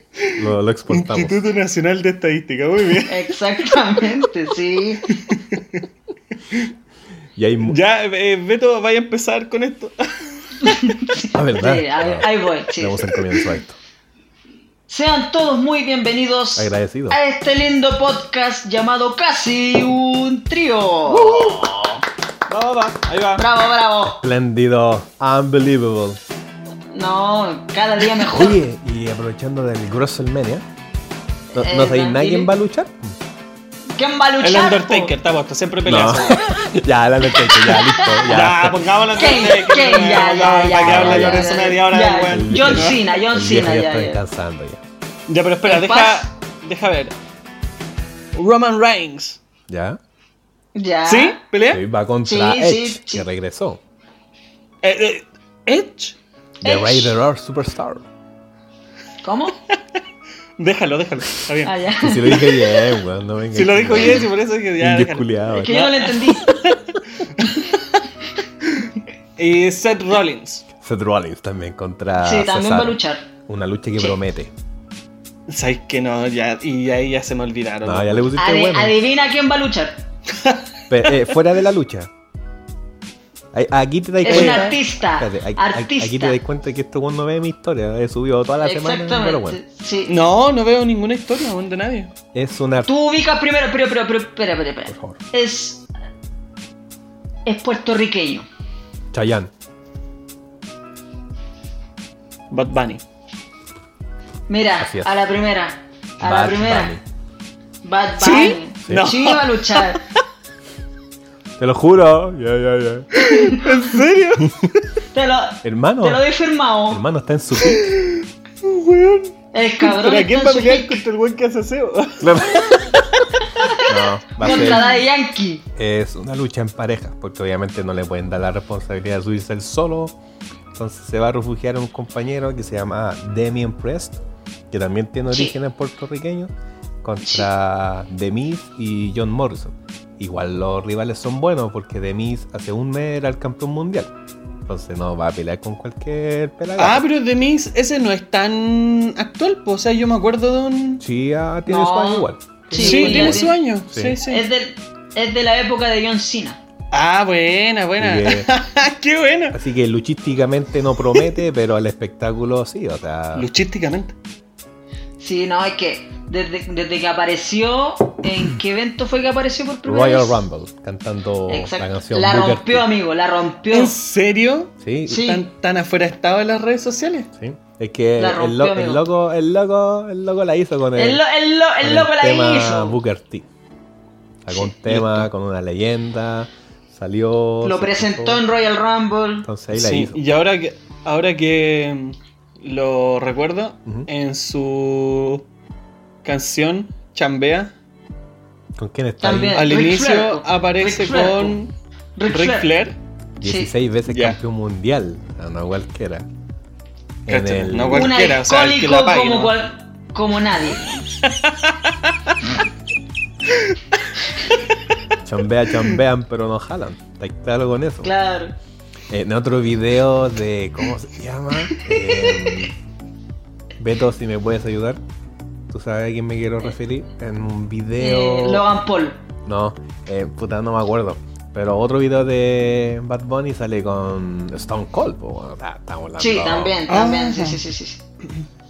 Lo, lo exportamos. Instituto Nacional de Estadística. Muy bien. exactamente, sí. Y hay mu- Ya, eh, Beto, vaya a empezar con esto. Ah, ¿verdad? Sí, ahí, Ah, ahí voy, sí. Damos el comienzo a esto. Sean todos muy bienvenidos Agradecido. a este lindo podcast llamado Casi un Trío. Uh-huh. Va, va, va, ahí va. Bravo, bravo. Espléndido. Unbelievable. No, cada día mejor. Oye, y aprovechando del WrestleMania, ¿no, Eh, ¿no sabéis Dan, nadie dile. va a luchar? ¿Quién va a luchar? El po? Undertaker, está puesto, siempre pelea. No. esa. ya, la Undertaker, ya, listo. Ya. Ya, pongamos el Kane, Undertaker. Kane, ya, ya, ya, Para que ya, hable ya, Lorenzo ya, media hora ya, del weón. El- John el- Cena, John el viejo Cena, ya, ya, está ya. descansando ya. Ya, pero espera, El deja, Paz. deja ver. Roman Reigns. ¿Ya? ¿Ya? ¿Sí? ¿Pelea? Sí, va contra Sí, Edge, sí, sí. que regresó. Eh, eh, Edge. The Edge. Raider or Superstar. ¿Cómo? Déjalo, déjalo. Está bien. Ah, ya. Que si lo dije bien, weón, no venga. Si lo dijo con- Jesse, por eso dije ya. Indios déjalo. culiados. Es que yo no lo entendí. Y Seth Rollins. Seth Rollins también contra Sí, también Cesaro. va a luchar. Una lucha que Sí. promete. Sabes que no, ya. Y ahí ya se me olvidaron. No, ya le pusiste Ade- bueno. Adivina quién va a luchar. Pe- eh, fuera de la lucha. Ay, Aquí te das Es un cuenta. artista, Espérate, aquí- artista. Aquí te das cuenta que esto cuando no ve mi historia. He subido toda la semana. Pero bueno. Exactamente. Sí. No, no veo ninguna historia aún de nadie. Es un artista. Tú ubicas primero, pero, pero, pero, espera, espera, espera. Por favor. Es. Es puertorriqueño. Chayanne. Bad Bunny. Mira, Así es. a la primera. A la Bad primera. Bunny. Bad ¿Sí? Bunny. Sí. No. va a luchar. Te lo juro. Ya, ya, ya. ¿En serio? Te lo, Hermano. te lo doy firmado. Hermano, está en su pick. Weón. El cabrón. ¿Pero a quién va está a en su pelear pick contra el weón que hace aseo? Claro. No, va a Contra ser. Daddy Yankee. Es una lucha en parejas, porque obviamente no le pueden dar la responsabilidad de subirse él solo. Entonces se va a refugiar un compañero que se llama Demian Prest, que también tiene Sí. orígenes puertorriqueños, contra Demis y John Morrison. Igual los rivales son buenos porque Demis hace un mes era el campeón mundial. Entonces no va a pelear con cualquier Ah, pelagato. pero The Miz, ese no es tan actual. pues, O sea, yo me acuerdo de un. Sí, ah, tiene No. su año igual. Sí, Sí, tiene tiene- su año. Sí, sí. sí. Es, del, es de la época de John Cena. Ah, buena, buena. Ah, Y, eh, Qué buena. Así que luchísticamente no promete, pero al espectáculo sí, o sea. Luchísticamente. Sí, no, es que desde, desde que apareció, ¿en qué evento fue que apareció por primera Royal vez? Rumble cantando Exacto. la La, canción Booker rompió, T. amigo, la rompió. ¿En serio? Sí, Sí. ¿Tan, tan afuera estaba en las redes sociales? sí. Es que La rompió, el, lo- el amigo. loco, el loco, el loco la hizo con el, El, lo- el lo- el con loco el la tema hizo. Booker T. Sacó un Sí, tema con una leyenda, salió. Lo se presentó tocó. en Royal Rumble. Entonces ahí la Sí, hizo. y ahora que, ahora que mm, lo recuerdo, Ujú. en su canción Chambea, ¿Con quién está? ahí? También. Eh, al Ric inicio Flair, po. aparece Ric Flair, con Ric Ric Flair. Flair. 16 Sí. veces Ya. campeón mundial. No, no cualquiera. En Cacha, el- no Un Cualquiera, o sea, el que alcohólico la pague, como, ¿no? cual- como nadie. Chambea, chambean, pero no jalan. Está claro con eso. Claro. Eh, En otro video de. ¿Cómo se llama? Eh, Beto, si me puedes ayudar. ¿Tú sabes a quién me quiero referir? En un Eh, video. Logan Paul. No, eh, puta, no me acuerdo. Pero otro video de Bad Bunny sale con Stone Cold. po, bueno, ta- estamos hablando. Sí, también, Ah. también. Sí, sí, sí, sí. sí.